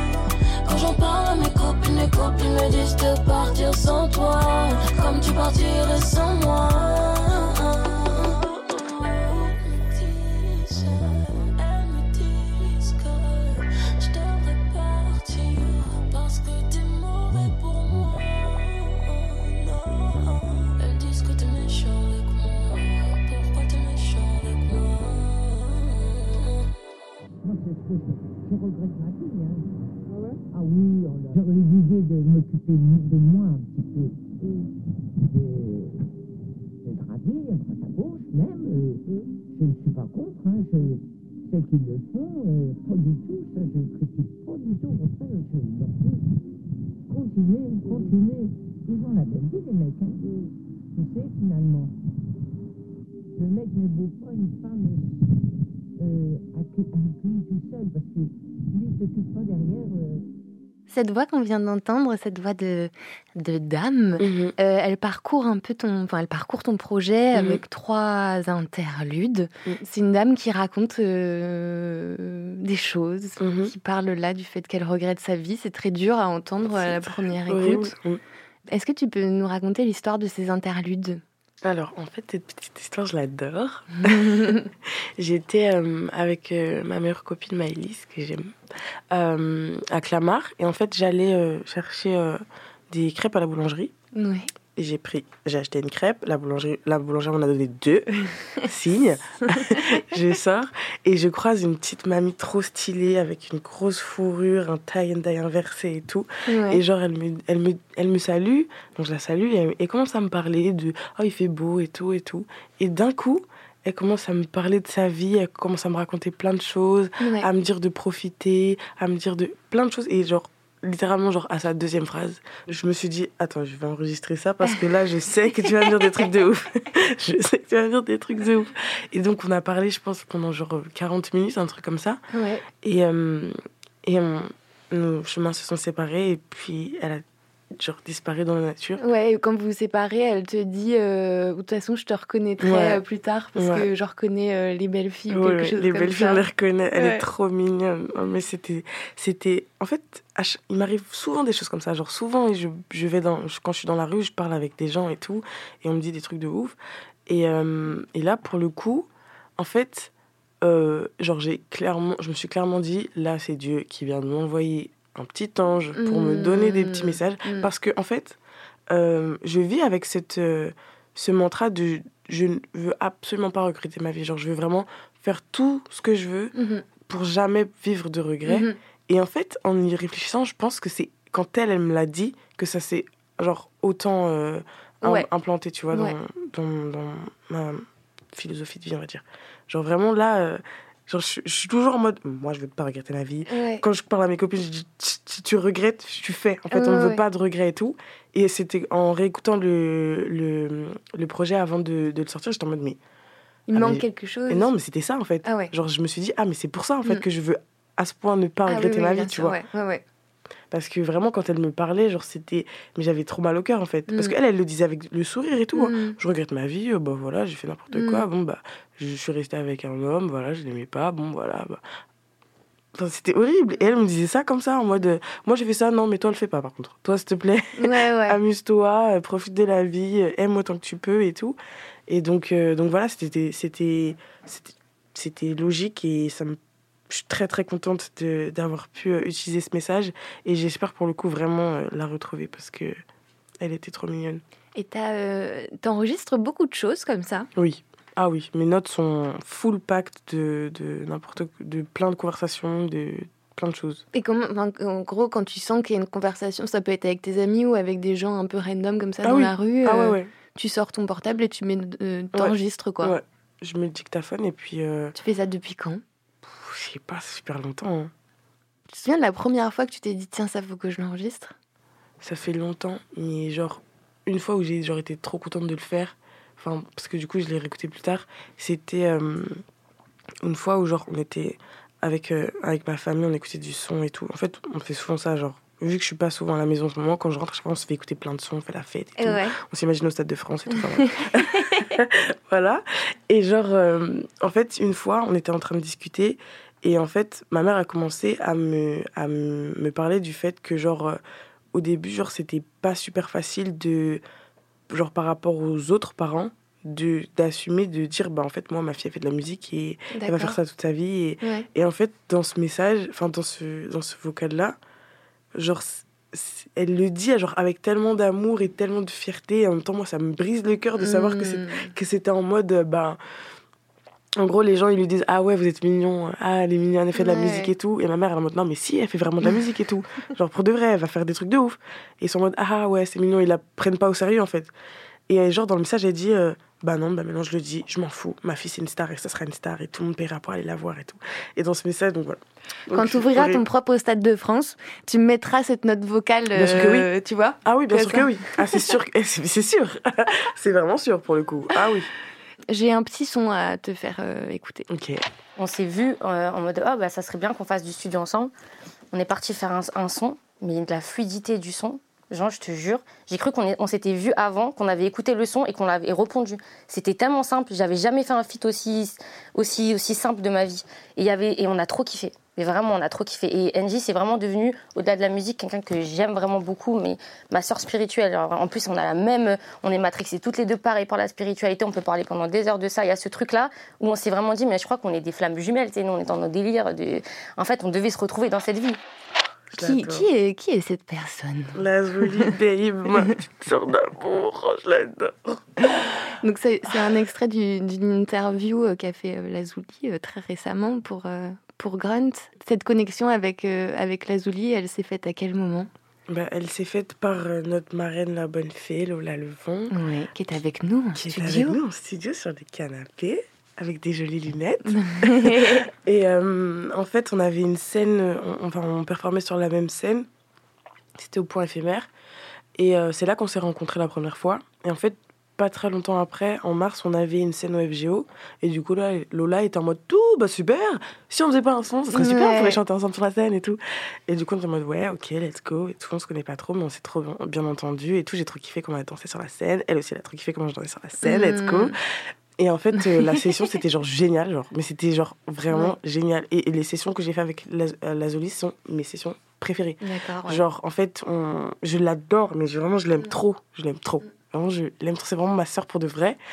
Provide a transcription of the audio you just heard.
Parle à mes copines, mes copines me disent de partir sans toi. Comme tu partirais sans moi. J'aurais l'idée de m'occuper de moi un petit peu. De, de à droite à gauche, même. euh, je ne suis pas contre. Hein, je, qui le font, euh, pas du tout. Ça, je ne critique pas du tout. Au contraire, je leur dis continuez, continuez. Ils ont la belle vie, les mecs. Hein. Tu sais, finalement, le mec ne vaut pas une femme euh, accueillie tout seul parce que lui ne s'occupe pas derrière. euh, Cette voix qu'on vient d'entendre, cette voix de, de dame, Mhm. euh, elle parcourt un peu ton, enfin, elle parcourt ton projet Mhm. avec trois interludes. Mhm. C'est une dame qui raconte euh, des choses, qui parle là du fait qu'elle regrette sa vie. C'est très dur à entendre à la première écoute. Est-ce que tu peux nous raconter l'histoire de ces interludes? Alors, en fait, cette petite histoire, je l'adore. J'étais euh, avec euh, ma meilleure copine Maëlys, que j'aime, euh, à Clamart. Et en fait, j'allais chercher des crêpes à la boulangerie. Oui. J'ai pris, j'ai acheté une crêpe. La boulangerie, la boulangère m'en a donné deux signes. je sors et je croise une petite mamie trop stylée avec une grosse fourrure, un tie and dye inversé et tout. Ouais. Et genre, elle me, elle, me, elle me salue, donc je la salue, et elle, elle commence à me parler de Oh, il fait beau et tout et tout. Et d'un coup, elle commence à me parler de sa vie, elle commence à me raconter plein de choses, Ouais. à me dire de profiter, à me dire de plein de choses. Et genre, littéralement, genre, à sa deuxième phrase, je me suis dit Attends, je vais enregistrer ça parce que là, je sais que tu vas me dire des trucs de ouf. je sais que tu vas me dire des trucs de ouf. Et donc, on a parlé, je pense, pendant genre 40 minutes, un truc comme ça. Ouais. Et, euh, et on- nos chemins se sont séparés et puis elle a genre disparu dans la nature. Ouais, et quand vous vous séparez, elle te dit euh, de toute façon, je te reconnaîtrai Ouais. euh, plus tard parce Ouais. que je reconnais euh, les belles filles ou Ouais, quelque chose les comme belles filles, on les reconnaît. Elle est trop mignonne. Oh, mais c'était, c'était, en fait, il m'arrive souvent des choses comme ça. Genre souvent, je, je vais dans, quand je suis dans la rue, je parle avec des gens et tout, et on me dit des trucs de ouf. Et, euh, et là, pour le coup, en fait, euh, genre j'ai clairement, je me suis clairement dit, là, c'est Dieu qui vient de m'envoyer un petit ange pour me donner des petits Mm. messages, Mm. parce que en fait, euh, je vis avec cette, euh, ce mantra de, je ne veux absolument pas regretter ma vie. Genre, je veux vraiment faire tout ce que je veux Mhm. pour jamais vivre de regrets. Et en fait, en y réfléchissant, je pense que c'est quand elle, elle me l'a dit, que ça s'est genre autant euh, Ouais. implanté, tu vois, dans, Ouais. dans, dans ma philosophie de vie, on va dire. Genre vraiment là, genre, je, je suis toujours en mode, moi, je veux pas regretter ma vie. Ouais. Quand je parle à mes copines, je dis, si tu regrettes, tu fais. En fait, on ne Ouais, veut pas de regrets et tout. Et c'était en réécoutant le, le, le projet avant de, de le sortir, j'étais en mode, mais Il Ah, manque mais- quelque chose. et non, mais c'était ça en fait. Ah. Genre, je me suis dit, ah, mais c'est pour ça en fait Mm. que je veux à ce point ne pas Ah regretter oui, ma vie, tu vois. Ouais, ouais, ouais. Parce que vraiment, quand elle me parlait, genre, c'était. Mais j'avais trop mal au cœur en fait. Parce Mm. qu'elle, elle le disait avec le sourire et tout. hein. Mm. Je regrette ma vie, euh, bah voilà, j'ai fait n'importe quoi. Bon, bah, je suis restée avec un homme, voilà, je l'aimais pas, bon, voilà. Bah. Enfin, c'était horrible. Et elle me disait ça comme ça, en mode, euh, moi j'ai fait ça, non, mais toi le fais pas par contre. Toi, s'il te plaît, Ouais, ouais. amuse-toi, euh, profite de la vie, euh, aime autant que tu peux et tout. Et donc, donc voilà, c'était, c'était, logique et ça me, je suis très très contente d'avoir pu utiliser ce message et j'espère pour le coup vraiment la retrouver parce que elle était trop mignonne. Et euh, t'enregistres beaucoup de choses comme ça? Oui. Ah oui, mes notes sont full packed de, de n'importe de plein de conversations, de plein de choses. Et comment, enfin, en gros, quand tu sens qu'il y a une conversation, ça peut être avec tes amis ou avec des gens un peu random comme ça Ah dans oui. la rue. Ah ouais euh, ouais. Tu sors ton portable et tu mets, euh, t'enregistres quoi. Ouais. Je mets le dictaphone et puis euh, Tu fais ça depuis quand? je sais pas, c'est super longtemps. hein. Tu te souviens de la première fois que tu t'es dit tiens ça faut que je l'enregistre? Ça fait longtemps, mais genre, une fois où j'ai genre été trop contente de le faire, enfin, parce que du coup, je l'ai réécouté plus tard, c'était euh, une fois où genre, on était avec, euh, avec ma famille, on écoutait du son et tout. En fait, on fait souvent ça, genre, vu que je suis pas souvent à la maison en ce moment, quand je rentre, je pense on se fait écouter plein de sons, on fait la fête et tout. Ouais. On s'imagine au Stade de France et tout. voilà. Et genre, euh, en fait, une fois, on était en train de discuter et en fait, ma mère a commencé à me, à me me parler du fait que, genre, euh, au début, genre, c'était pas super facile de, genre, par rapport aux autres parents, de d'assumer, de dire, bah, en fait, moi, ma fille, elle fait de la musique et elle va faire ça toute sa vie. Et, Ouais. et en fait, dans ce message, enfin, dans ce, dans ce vocal-là, genre, c- c- elle le dit genre, avec tellement d'amour et tellement de fierté. Et en même temps, moi, ça me brise le cœur de savoir que c'est- Mm. que c'était en mode, bah, en gros, les gens, ils lui disent Ah ouais, vous êtes mignon, ah, elle est mignonne, elle fait de la Ouais. musique et tout. Et ma mère, elle est en mode Non, mais si, elle fait vraiment de la musique et tout. Genre, pour de vrai, elle va faire des trucs de ouf. Et ils sont en mode Ah ouais, c'est mignon, ils la prennent pas au sérieux en fait. Et euh, genre, dans le message, elle dit euh, Bah non, bah maintenant je le dis, je m'en fous. Ma fille, c'est une star et ça sera une star et tout le monde paiera pour aller la voir et tout. Et dans ce message, donc voilà. Donc, Quand tu ouvriras ton propre Stade de France, tu mettras cette note vocale, Bien sûr que oui. euh, tu vois Ah oui, bien sûr ça. que oui. Ah, c'est sûr, c'est sûr. c'est vraiment sûr pour le coup. Ah oui. J'ai un petit son à te faire euh, écouter. Ok. On s'est vu euh, en mode ah bah ça serait bien qu'on fasse du studio ensemble. On est parti faire un, un son, mais de la fluidité du son. Genre, je te jure, j'ai cru qu'on on s'était vu avant, qu'on avait écouté le son et qu'on avait répondu. C'était tellement simple, j'avais jamais fait un feat aussi, aussi, aussi simple de ma vie. Et, il y avait, et on a trop kiffé. Mais vraiment, on a trop kiffé. Et NJ, c'est vraiment devenu, au-delà de la musique, quelqu'un que j'aime vraiment beaucoup, mais ma sœur spirituelle. Alors, en plus, on a la même, on est matrixés toutes les deux pareil par la spiritualité. On peut parler pendant des heures de ça. Il y a ce truc-là où on s'est vraiment dit, mais je crois qu'on est des flammes jumelles. Tu sais, nous, on est dans nos délires. De... En fait, on devait se retrouver dans cette vie. Qui, est, qui est cette personne? La jolie babe, ma petite sœur d'amour, je l'adore. Donc c'est c'est un extrait du- d'une interview euh, qu'a fait euh, Lazuli euh, très récemment pour, pour Grunt. Cette connexion avec, euh, avec Lazuli, elle s'est faite à quel moment? Bah, elle s'est faite par euh, notre marraine, la bonne fée, Lola Levon, Oui, qui est avec nous en qui est studio. avec nous en studio sur des canapés avec des jolies lunettes. Et euh, en fait, on avait une scène, on, enfin, on performait sur la même scène. C'était au point éphémère. Et euh, c'est là qu'on s'est rencontrés la première fois. Et en fait, pas très longtemps après, en mars, on avait une scène au FGO. Et du coup, là, Lola était en mode tout, bah super. Si on faisait pas un son, ce serait super, on pourrait chanter ensemble sur la scène et tout. Et du coup, on était en mode ouais, ok, let's go. Et tout, on se connaît pas trop, mais on s'est trop bien, bien entendu. Et tout, j'ai trop kiffé comment elle dansait sur la scène. Elle aussi, elle a trop kiffé comment je dansais sur la scène, let's go. Mm. Et en fait, euh, la session, c'était genre génial, genre, mais c'était genre vraiment génial. Et, et les sessions que j'ai fait avec euh, Lazuli sont mes sessions préférées. Ouais. Genre, en fait, on- je l'adore, mais je- vraiment, je l'aime trop. Je l'aime trop. Vraiment, je l'aime trop. C'est vraiment ma sœur pour de vrai.